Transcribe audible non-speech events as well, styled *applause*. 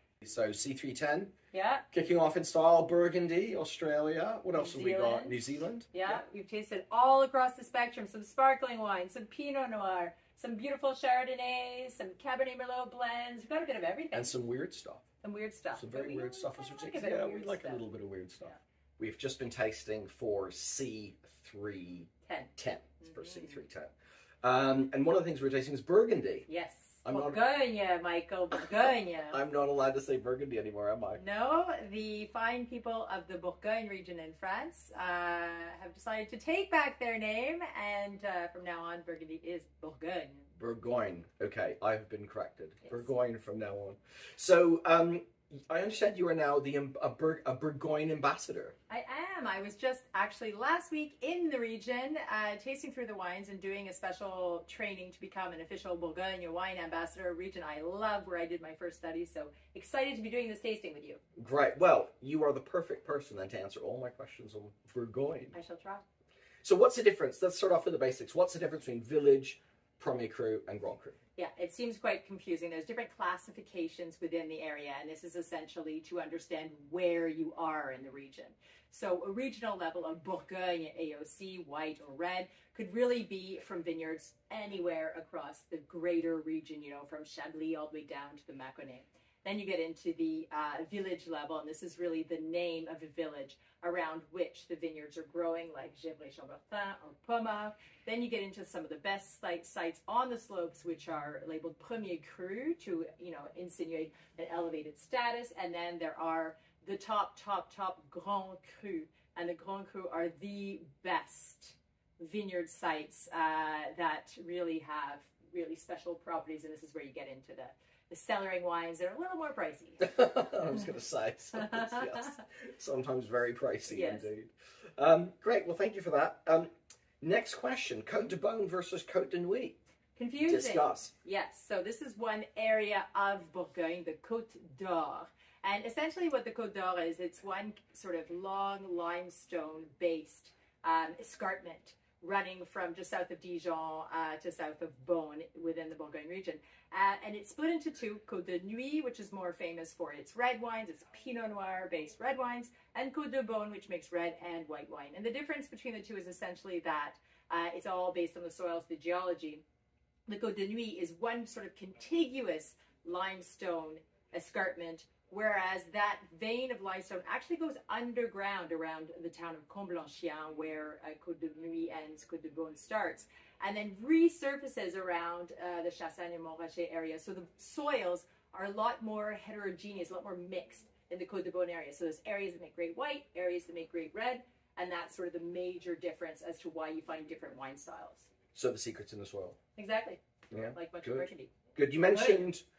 So C310, Yeah. kicking off in style, Burgundy, Australia. What New else have we got? New Zealand. Yeah, we've tasted all across the spectrum some sparkling wine, some Pinot Noir, some beautiful Chardonnay, some Cabernet Merlot blends. We've got a bit of everything. And some weird stuff. some weird stuff. Some very we weird stuff. like a yeah, we like stuff. a little bit of weird stuff. Yeah. We've just been tasting for C310 Ten. for Mhm. C310. Um, and one of the things we're tasting is Burgundy. Yes. I'm not- Michael. Bourgogne. *laughs* I'm not allowed to say Burgundy anymore, am I? No, the fine people of the Bourgogne region in France uh, have decided to take back their name, and uh, from now on, Burgundy is Bourgogne. Burgoyne. Okay, I have been corrected. Yes. Burgoyne from now on. So, um, I understand you are now the am- a, Bur- a Burgoyne ambassador. I am. I was just actually last week in the region, uh, tasting through the wines and doing a special training to become an official Bourgogne wine ambassador. A region I love, where I did my first studies. So excited to be doing this tasting with you. Great. Well, you are the perfect person then to answer all my questions on Burgoyne. I shall try. So, what's the difference? Let's start off with the basics. What's the difference between village, premier cru, and grand cru? Yeah, it seems quite confusing. There's different classifications within the area, and this is essentially to understand where you are in the region. So, a regional level of Bourgogne AOC, white or red, could really be from vineyards anywhere across the greater region, you know, from Chablis all the way down to the Mâconnais. Then you get into the uh, village level, and this is really the name of a village around which the vineyards are growing, like Gevrey-Chambertin or Pommard. Then you get into some of the best site, sites on the slopes, which are labeled Premier Cru to, you know, insinuate an elevated status. And then there are the top, top, top Grand Cru. And the Grand Cru are the best vineyard sites uh, that really have really special properties. And this is where you get into the, the cellaring wines are a little more pricey. *laughs* I was going to say, sometimes, yes. *laughs* sometimes very pricey Yes. indeed. Um, great. Well, thank you for that. Um, next question Cote de Beaune versus Cote de Nuit. Confusing. Discuss. Yes, so this is one area of Bourgogne, the Côte d'Or. And essentially, what the Côte d'Or is, it's one sort of long limestone based um, escarpment running from just south of Dijon uh, to south of Beaune within the Bourgogne region. Uh, and it's split into two Côte de Nuit, which is more famous for its red wines, its Pinot Noir based red wines, and Côte de Beaune, which makes red and white wine. And the difference between the two is essentially that uh, it's all based on the soils, the geology the Côte de Nuit is one sort of contiguous limestone escarpment, whereas that vein of limestone actually goes underground around the town of Comblanchien, where uh, Côte de Nuit ends, Côte de Beaune starts, and then resurfaces around uh, the Chassagne and Montrachet area. So the soils are a lot more heterogeneous, a lot more mixed in the Côte de Beaune area. So there's areas that make great white, areas that make great red, and that's sort of the major difference as to why you find different wine styles. So the secret's in the soil. Exactly. Yeah, Like much good. of Burgundy. Good. You mentioned